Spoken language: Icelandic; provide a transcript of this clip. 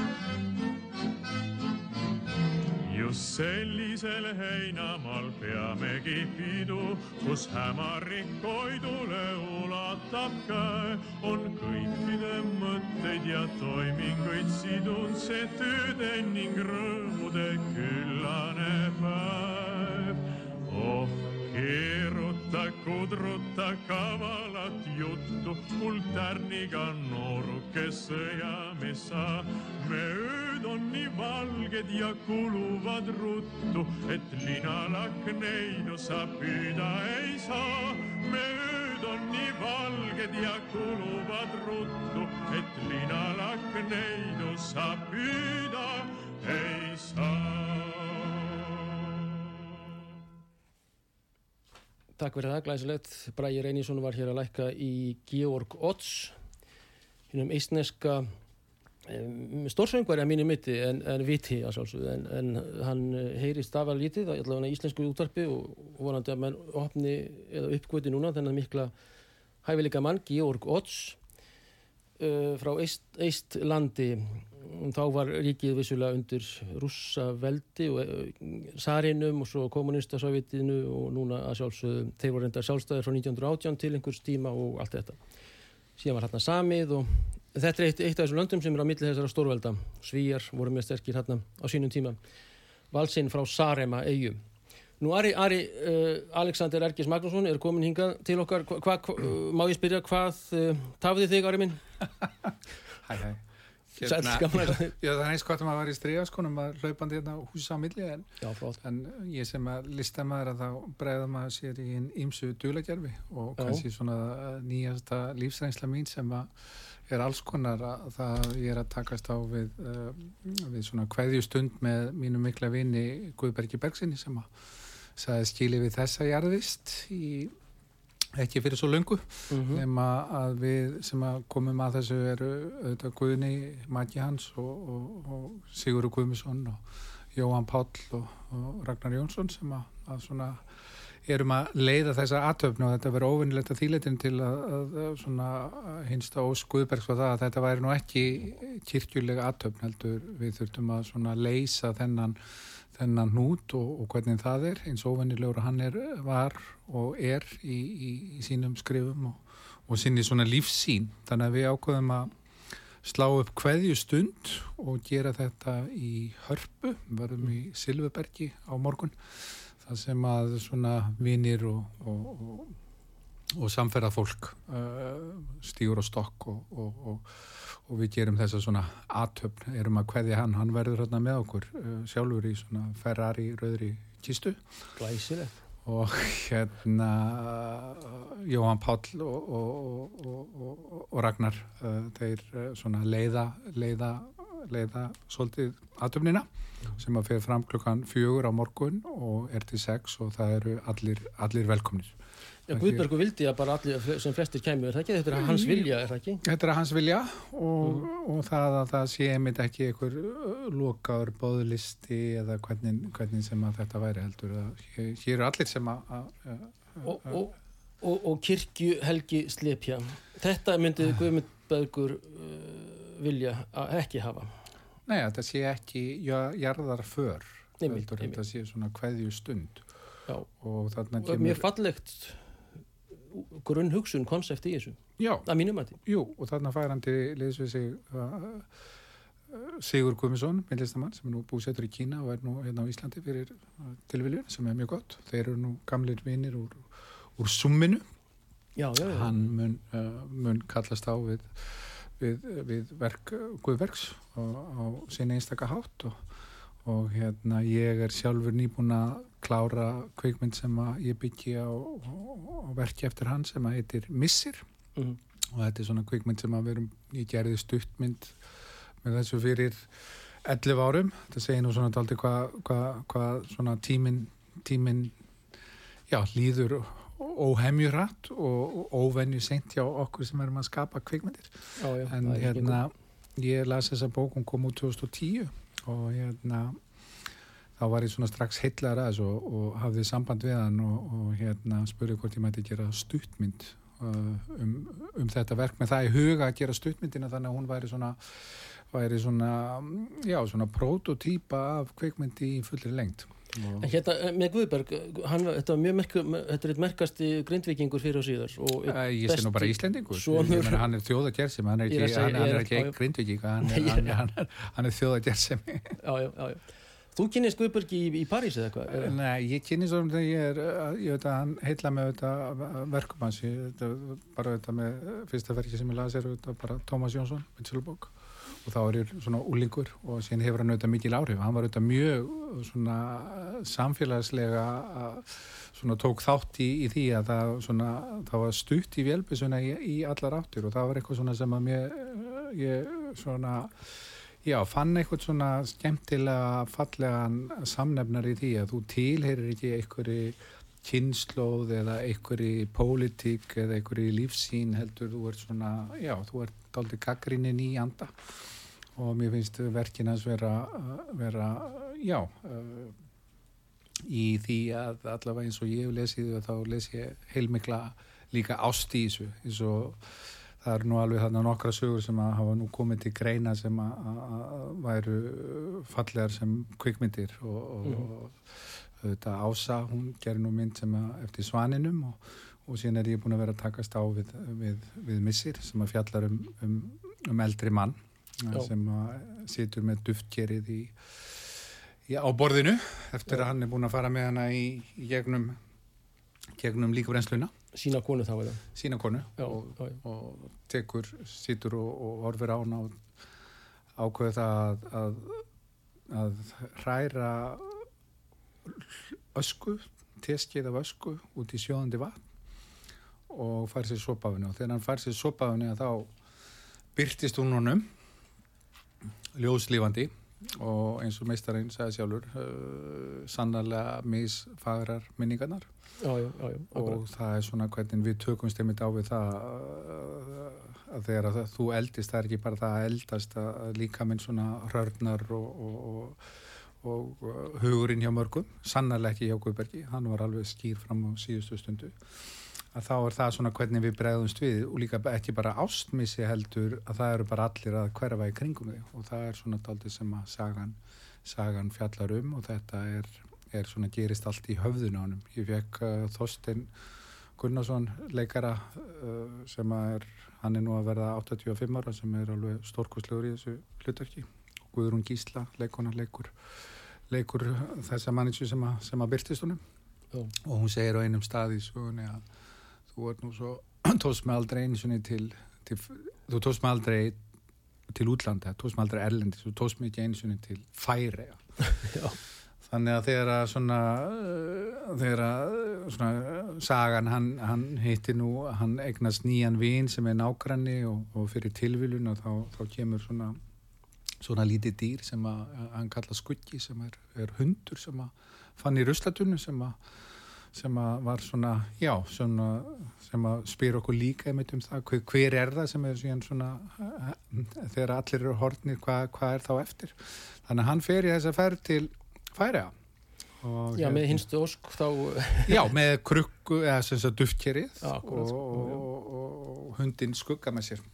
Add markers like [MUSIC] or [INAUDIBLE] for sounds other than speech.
Just sellisel heinamaal peamegi pidu, kus hämarik Koidule ulatab käe, on kõikide mõtteid ja toiminguid sidunud see tööde ning rõõmude küllane päev. oh, keeruta, kudruta kavalat juttu, mul tärniga nooruke sõjamees sa. me ööd on nii valged ja kuluvad ruttu, et linalakk neidu sa püüda ei saa. me ööd on nii valged ja kuluvad ruttu, et linalakk neidu sa püüda ei saa. Takk fyrir það, glæsilegt. Bræði Reynísson var hér að lækka í Georg Otts, hinnum eistneska um, stórsöngvar að mínu mitti en, en viti að sjálfsögðu. En, en hann heyrist afar lítið, allavega í íslensku útvarpi og vonandi að mann opni eða uppgöti núna þennan mikla hæfileika mann, Georg Otts, frá Eist, Eistlandi. Þá var ríkið vissulega undir rússa veldi og uh, Sarinum og svo kommunistasovjetinu og núna að sjálfsögðu, þeir voru reyndar sjálfstæðir frá 1918 til einhvers tíma og allt þetta. Síðan var hérna samið og þetta er eitt, eitt af þessum löndum sem er á milli þessara stórvelda. Svíjar voru með sterkir hérna á sínum tíma. Valsinn frá Sarema eigum. Nú Ari, Ari uh, Alexander Ergis Magnússon er komin hingað til okkar. Hva, hva, hva, má ég spyrja hvað uh, tafði þig Ari minn? [LAUGHS] Hæ, hæ. Sæll, gaman að- já, það er eins gott að maður var í stríðaskonum að hlaupandi hérna á húsa á milli en, Já, en ég sem að listamæður að þá bregða maður sér í einn ímsu dulagerfi og Já. kannski svona eh, nýjasta lífsreynsla mín sem að er alls konar að það ég er að takast á við, uh, við svona kveðjustund með mínu mikla vini Guðbergi Bergsinni sem að sagði skili við þessa jarðvist í ekki fyrir svo löngu Mm nema að við sem að komum að þessu eru auðvitað Guðni, Maggi Hans og, og, og Sigurður Guðmusson og Jóhann Páll og, og Ragnar Jónsson sem að, að svona erum að leiða þessa aðtöfnu og þetta verður óvinnilegt að þýletin til að, að, að svona hinsta ós Guðbergs var það að þetta væri nú ekki kirkjulega aðtöfn heldur við þurftum að svona leysa þennan þennan hnút og, og hvernig það er eins og óvennilegur hann er, var og er í, í, í sínum skrifum og, og sinni svona lífsín þannig að við ákveðum að slá upp kveðju stund og gera þetta í hörpu verðum í Silfubergi á morgun það sem að svona vinir og, og, samferða fólk uh, stígur á stokk og, og, við gerum þessa svona aðtöfn, erum að kveðja hann hann verður hérna með okkur uh, sjálfur í svona Ferrari rauðri kistu. Glæsilegt. og hérna uh, Jóhann Páll og, og, og, og, og Ragnar uh, þeir svona leiða leiða, leiða svolítið aðtöfnina sem að fyrir fram klukkan fjögur á morgun og er til sex og það eru allir, allir velkomnir Já, Guðbergur vildi að bara allir sem flestir kemur, er það ekki? Þetta er hans vilja, er það ekki? Þetta er hans vilja og, og það að það sé einmitt ekki einhver uh, lokaður bóðlisti eða hvernig, hvernig sem að þetta væri heldur. Hér, hér eru allir sem að, að, að Og, og, og, kirkju Helgi Slepja. Þetta myndi Guðbergur uh, vilja að ekki hafa. Nei, þetta sé ekki ja- jarðarför Einmitt, heldur einmitt. þetta sé svona kveðju stund Já. og Og mjög fallegt grunn hugsun konsept í þessu. Já, Að mínum mati. jú, og þarna fær hann til liðs við sig uh, uh, Sigur Guðmundsson, myndlistamann sem er nú búsettur í Kína og er nú hérna á Íslandi fyrir uh, tilviljun sem er mjög gott. Þeir eru nú gamlir vinir úr, úr summinu Já, já, já. hann mun, uh, mun kallast á við, við, við verk Guðverks á, á sinni einstaka hátt og, og hérna ég er sjálfur nýbúin að klára kveikmynd sem ég á, á, á verki eftir hann sem að heitir Missir. Mhm. og þetta er svona kveikmynd sem að við erum ég gerði stuttmynd með þessu fyrir 11 árum. Þetta segir nú svona daldi hvað hva, hva svona tíminn tíminn já, líður óhemjurætt og óvenju seint hjá okkur sem erum að skapa kvikmyndir. Já, já, en hérna ég las þessa bók, hún kom út 2010 og hérna þá var ég svona strax heillar að þessu og, og hafði samband við hann og, og hérna spurði hvort ég mæti gera stuttmynd uh, um, um þetta verk. Með það í huga að gera stuttmyndina þannig að hún væri svona væri svona, já, svona prototýpa af kvikmyndi í fullri lengt En hérna eh, með Guðberg, hann, þetta, var mjög merku, þetta er eitt merkasti grindvikingur fyrir og síðar. Og Æ, Ég sé nú bara Íslendingur, meina hann er þjóðagerðsemi, hann er ekki, að hann, hann er ekki grindvíking, hann, [LAUGHS] er- hann, ég- hann, er- hann er þjóðagerðsemi. Já, já, já, já. Þú kynist Guðberg í, í París eða eitthvað? Nei, ég kynni svo um er, uh, ég veit að hann heilla með þetta verkum hans, ég, þetta, bara þetta með fyrsta verki sem ég las er þetta bara Tómas Jónsson, Vinselbók og þá er ég svona úlingur og síðan hefur hann auðvitað mikil áhrif, hann var auðvitað mjög uh, svona samfélagslega uh, svona tók þátt í, í því að það svona, það var stutt í vélbissuna í, í allar áttir og það var eitthvað svona sem að mér, uh, ég svona Já, fann eitthvað svona skemmtilega fallegan samnefnar í því að þú tilheyrir ekki einhverju kynnslóð eða einhverju pólitík eða einhverju lífsín heldur þú ert svona, já, þú ert dálítið gaggrinnin í anda og mér finnst verkin hans vera, vera já, í því að allavega eins og ég hef lesið þá les ég heilmikla líka ást í þessu. Eins og það eru nú alveg þarna nokkra sögur sem að hafa nú komið til greina sem að, væru fallegar sem kvikmyndir og, og, og þetta Ása, hún gerir nú mynd sem að eftir svaninum og, og síðan er ég búin að vera að takast á við, við, við missir sem að fjallar um, um, um eldri mann Já. sem að situr með duftgerið í, í, á borðinu eftir Já. að hann er búin að fara með hana í, í gegnum, gegnum líkubrennsluna Sína konu þá eða? sína konu Já, og, og tekur, situr og, og horfir á hana og ákveður það að, að, að hræra ösku, teskið af ösku út í sjóðandi vatn og fær sér sopafinu og þegar hann fær sér sopafinu þá byrtist hún honum ljóslífandi og eins og meistarinn sagði sjálfur uh, sannarlega misfagrar minningarnar. Já, já, já, og það er svona hvernig við tökumst einmitt á við það uh, að þegar að þú eldist það er ekki bara það að eldast að líka minn svona rörnar og, og, og, og hugurinn hjá mörgum. Sannarlega ekki hjá Guðbergi, hann var alveg skýr fram á síðustu stundu að þá er það svona hvernig við bregðumst við og líka ekki bara ástmissi heldur að það eru bara allir að hverfa í kringum þig og það er svona daldið sem að sagan, sagan fjallar um og þetta er, er svona gerist allt í höfðun á honum. Ég fekk uh, Þorstein Gunnarsson leikara uh, sem er, hann er nú að verða 85 ára sem er alveg stórkostlegur í þessu hlutverki. Guðrún Gísla, leikona leikur, leikur þessa manninsju sem, að- að byrtist honum og hún segir á einum stað í sögunni að þú ert nú svo [CLEARS THROAT] tóst með aldrei einu sinni til, til þú tóst með aldrei til útlanda, tóst með aldrei erlendis þú tóst með ekki einu sinni til færi [LAUGHS] þannig að þegar að svona uh, þegar að uh, svona uh, sagan hann, hann hitti nú hann eignast nýjan vin sem er nágranni og, og fyrir tilviljun og þá, þá kemur svona svona lítið dýr sem að, hann kalla skuggi sem er, er hundur sem að fann í ruslatunnu sem að sem að var svona, já, svona, sem að spyr okkur líka einmitt um það, hver, hver er það sem er svona, þegar allir eru hortnir, hvað hva er þá eftir? Þannig að hann fer í þessa ferð til Færiða. Já, með hérna- hinstu ósk þá... [LAUGHS] Já, með krukku, eða sem sagt duftkerið og, og, og, og hundin skugga með sér.